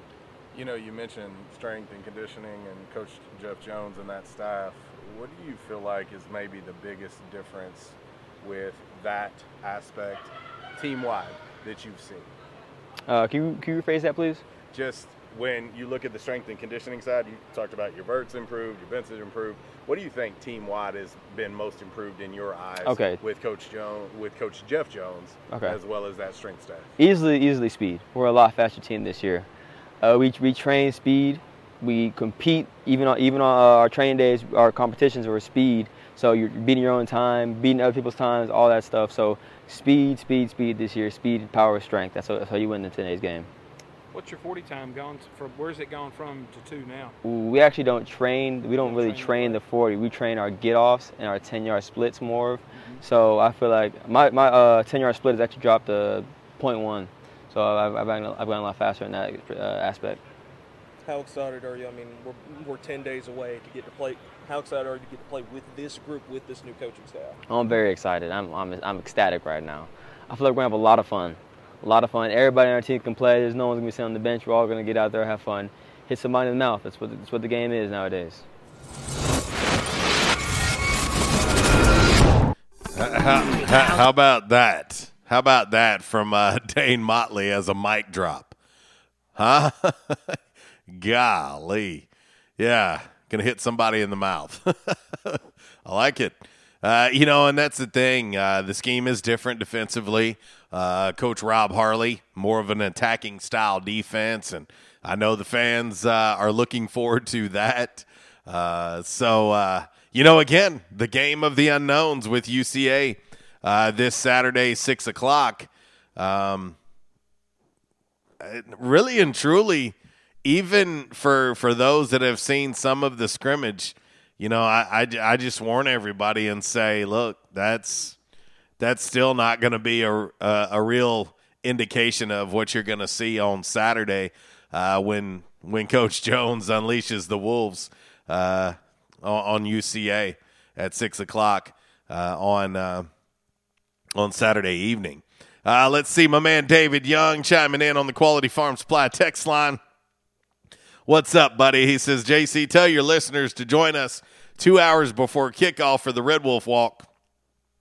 You know, you mentioned strength and conditioning and Coach Jeff Jones and that staff. What do you feel like is maybe the biggest difference with that aspect team wide that you've seen? Uh, can you can you rephrase that, please? Just when you look at the strength and conditioning side, you talked about your verts improved, your benches improved. What do you think team wide has been most improved in your eyes? Okay. With Coach Jones, with Coach Jeff Jones, Okay. as well as that strength staff. Easily, easily speed. We're a lot faster team this year. Uh, we, we train speed. We compete even on even on our training days. Our competitions are speed. So you're beating your own time, beating other people's times, all that stuff. So speed, speed, speed this year. Speed, power, strength. That's how, that's how you win in today's game. What's your 40 time gone from? Where's it gone from to two now? We actually don't train. We don't really train the 40. We train our get offs and our 10 yard splits more. So I feel like my my uh, 10 yard split has actually dropped to 0.1. So I've, I've, gotten, I've gotten a lot faster in that uh, aspect. How excited are you? I mean, we're, we're 10 days away to get to play. How excited are you to get to play with this group, with this new coaching staff? I'm very excited. I'm, I'm, I'm ecstatic right now. I feel like we're going to have a lot of fun. A lot of fun. Everybody on our team can play. There's no one's going to be sitting on the bench. We're all going to get out there, have fun, hit somebody in the mouth. That's what, that's what the game is nowadays. How, how, how about that? How about that from uh, Dane Motley as a mic drop? Huh? Golly. Yeah, going to hit somebody in the mouth. I like it. Uh, you know, and that's the thing. Uh, the scheme is different defensively. Uh, Coach Rob Harley, more of an attacking style defense, and I know the fans uh, are looking forward to that. Uh, so, uh, you know, again, the game of the unknowns with UCA this Saturday, six o'clock. Um, really and truly, even for for those that have seen some of the scrimmage, you know, I I, I just warn everybody and say, look, that's that's still not going to be a, a a real indication of what you're going to see on Saturday uh, when when Coach Jones unleashes the Wolves uh, on, UCA at six o'clock uh, on uh, on Saturday evening. Uh, let's see, my man David Young chiming in on the Quality Farm Supply text line. What's up, buddy? He says, JC, tell your listeners to join us two hours before kickoff for the Red Wolf Walk.